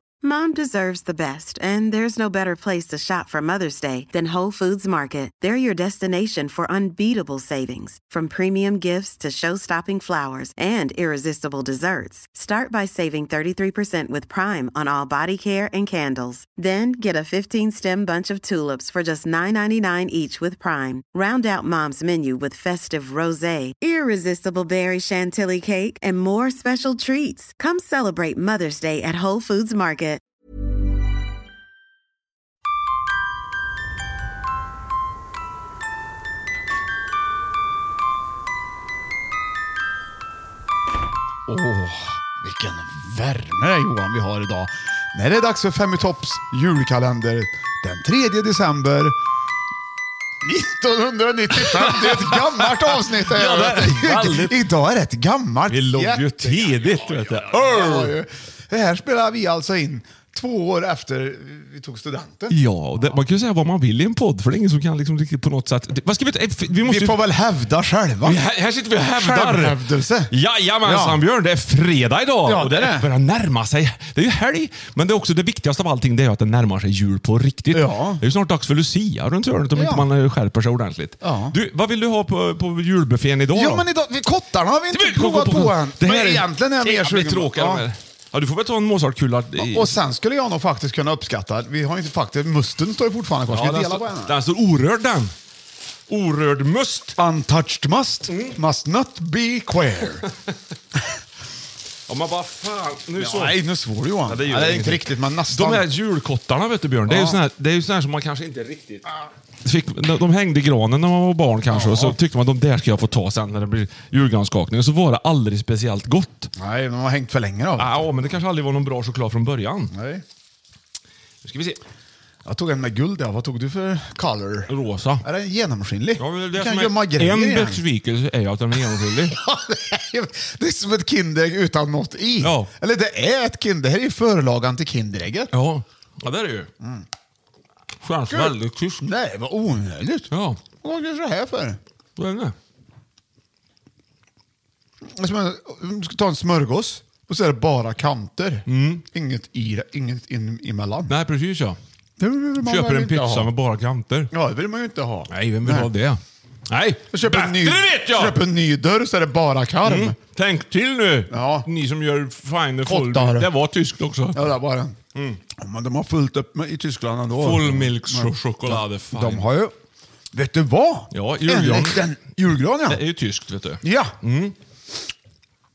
Mom deserves the best, and there's no better place to shop for Mother's Day than Whole Foods Market. They're your destination for unbeatable savings, from premium gifts to show-stopping flowers and irresistible desserts. Start by saving 33% with Prime on all body care and candles. Then get a 15-stem bunch of tulips for just $9.99 each with Prime. Round out Mom's menu with festive rosé, irresistible berry chantilly cake, and more special treats. Come celebrate Mother's Day at Whole Foods Market. Åh, vilken värme Johan vi har idag. När det är dags för Fem i topps julkalender den 3 december 1995. Det är ett gammalt avsnitt. Ja, det är vet du. väldigt- Idag är det ett gammalt. Vi låg ju jätte- tidigt, vet du. Det var Arr! ju- Det här spelar vi alltså in två år efter vi tog studenten. Ja, och det, man kan ju säga vad man vill i en podd, för det är ingen som kan liksom riktigt på något sätt... Det- Vad ska vi, ta- eh, vi måste Vi ju- får väl hävda själva. Vi- här, här sitter vi och hävdar. Självhävdelse. Jajamensan Ja. Björn, det är fredag idag. Ja, och det är det. börjar närma sig. Det är ju helg. Men det, är också, det viktigaste av allting det är ju att det närmar sig jul på riktigt. Ja. Det är ju snart dags för Lucia runt hörnet om Ja. inte man eh, skärper sig ordentligt. Ja. Du, vad vill du ha på, på julbuffén idag Ja, då? men idag, vi, kottarna har vi Det är väl- inte provat på än. Det Men här är egentligen är jag mer jävligt sugen på- tråkiga. Ja. Ja. ja, du får väl ta en Mozartkula. i- Och sen skulle jag nog faktiskt kunna uppskatta, vi har ju inte faktiskt, musten står ju fortfarande kvar. Ska Ja, vi den, dela på står, en? den står orörd den. Orörd must. Untouched must, Mm. must not be queer. Ja, men vad fan. Nu så. Nej, nu svor du Johan. Ja, det, det gör är ingenting. inte riktigt, men nästan. De här julkottarna vet du Björn, det är ju Ja. såna här, det är ju såna här som man kanske inte riktigt... Fick, de de hängde i granen när man var barn kanske och så tyckte man de där ska jag få ta sen när det blir julgranskakning. Och så var det aldrig speciellt gott. Nej, de har hängt för länge av. Ja, men det kanske aldrig var någon bra choklad från början. Nej. Nu ska vi se. Jag tog en med guld där. Vad tog du för color? Rosa. Är den genomskinlig? Ja, men det du är kan som gömma är- grejer i En den. besvikelse är ju att den är genomskinlig. Det är som ett Kinderägg utan något i. Ja. Eller det är ett Kinderägg. Det här är ju förlagan till Kinderägget. ja. ja, det är det ju. Mm. Känns väldigt tyst. Nej, vad onödigt. Ja, Vad gör du så här för? då är det. Det är som en- Om du ska ta en smörgås och så är det bara kanter. Mm. Inget i det, inget in, emellan. Nej, precis ja. Det vill man Köper väl en inte pizza ha. med bara kanter. Ja, det vill man ju inte ha. Nej, vem vill ha det? Nej, Jag köper en ny, bättre vet jag! köper en ny dörr så är det bara karm. Mm. Tänk till nu! Ja. Ni som gör Feine Kottar. Full... Det var tyskt också. Ja, det är bara. Mm. Ja, Men de har fullt upp med, i Tyskland ändå. Fullmilkschoklad. Men De har ju... Vet du vad? Ja, julgran. En liten julgran ja. Det är ju Mm. tyskt, vet du. Ja.